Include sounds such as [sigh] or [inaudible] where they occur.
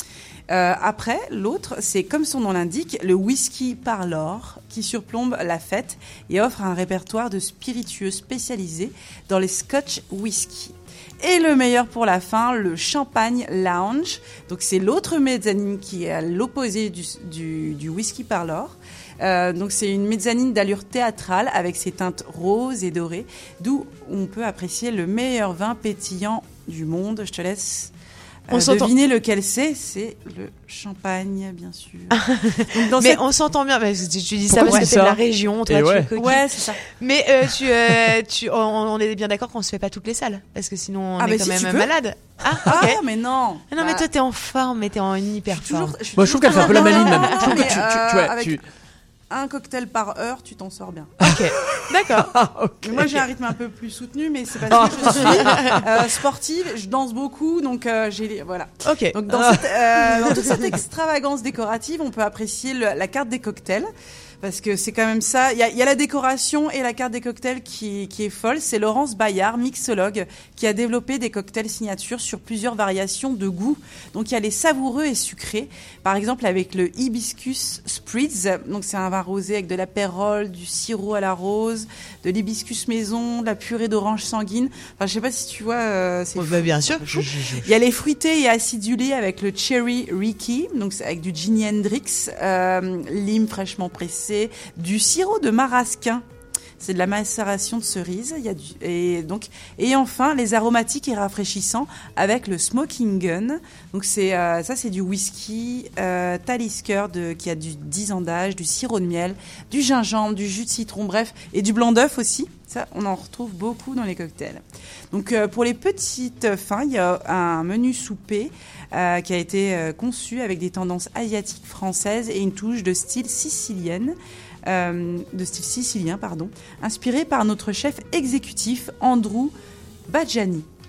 Euh, après, l'autre, c'est comme son nom l'indique, le whisky par l'or, qui surplombe la fête et offre un répertoire de spiritueux spécialisés dans les scotch whisky. Et le meilleur pour la fin, le champagne lounge. Donc c'est l'autre mezzanine qui est à l'opposé du, du- du whisky par l'or. Euh, donc c'est une mezzanine d'allure théâtrale avec ses teintes roses et dorées, d'où on peut apprécier le meilleur vin pétillant du monde. Je te laisse On euh, s'entend. deviner lequel c'est. C'est le champagne, bien sûr. Donc, dans Ah. Mais cette- on s'entend bien. parce que tu, tu dis ça Pourquoi parce tu dis que t'es de ça la région, toi, Et tu ouais. coquilles. Eh Ouais, c'est ça. Mais euh, tu, [laughs] euh, tu, on, on est bien d'accord qu'on se fait pas toutes les salles, parce que sinon on Ah, est mais quand si, tu même peux. malade. Ah, Ah, ok. mais non. Ah non, mais Bah, toi t'es en forme, mais t'es en hyper je suis toujours. forme. suis Moi je toujours- trouve qu'elle fait Ah, un peu la bah, Non, non, maline non, même. non, Je trouve que mais, tu, tu, euh, tu, ouais, avec tu- Un cocktail par heure, tu t'en sors bien. Ok, [laughs] d'accord. Ah, ok. Mais Moi, j'ai un rythme un peu plus soutenu, mais c'est parce Oh. que je suis euh, sportive, je danse beaucoup, donc euh, j'ai les- voilà. Ok. Donc dans, cette, euh, dans toute cette extravagance décorative, on peut apprécier le- la carte des cocktails. Parce que c'est quand même ça. Il y, a- il y a la décoration et la carte des cocktails qui, qui est folle. C'est Laurence Bayard, mixologue, qui a développé des cocktails signatures sur plusieurs variations de goûts. Donc il y a les savoureux et sucrés. Par exemple avec le hibiscus spritz. Donc c'est un vin rosé avec de l'apérole, du sirop à la rose, de l'hibiscus maison, de la purée d'orange sanguine. Enfin je sais pas si tu vois. euh, c'est Bon, bah, bien sûr. il y a les fruités et acidulés avec le cherry Ricky, donc c'est avec du Ginny Hendrix, euh, lime fraîchement pressée, du sirop de marasquin. C'est de la macération de cerises. Il y a du, et, donc, et enfin, les aromatiques et rafraîchissants avec le smoking gun. Donc, c'est, euh, ça, c'est du whisky euh, Talisker de, qui a du 10 ans d'âge, du sirop de miel, du gingembre, du jus de citron, bref, et du blanc d'œuf aussi. Ça, on en retrouve beaucoup dans les cocktails. Donc, euh, pour les petites fins, il y a un menu souper euh, qui a été euh, conçu avec des tendances asiatiques françaises et une touche de style sicilienne. euh, de style sicilien, pardon, inspiré par notre chef exécutif Andrew Bajani.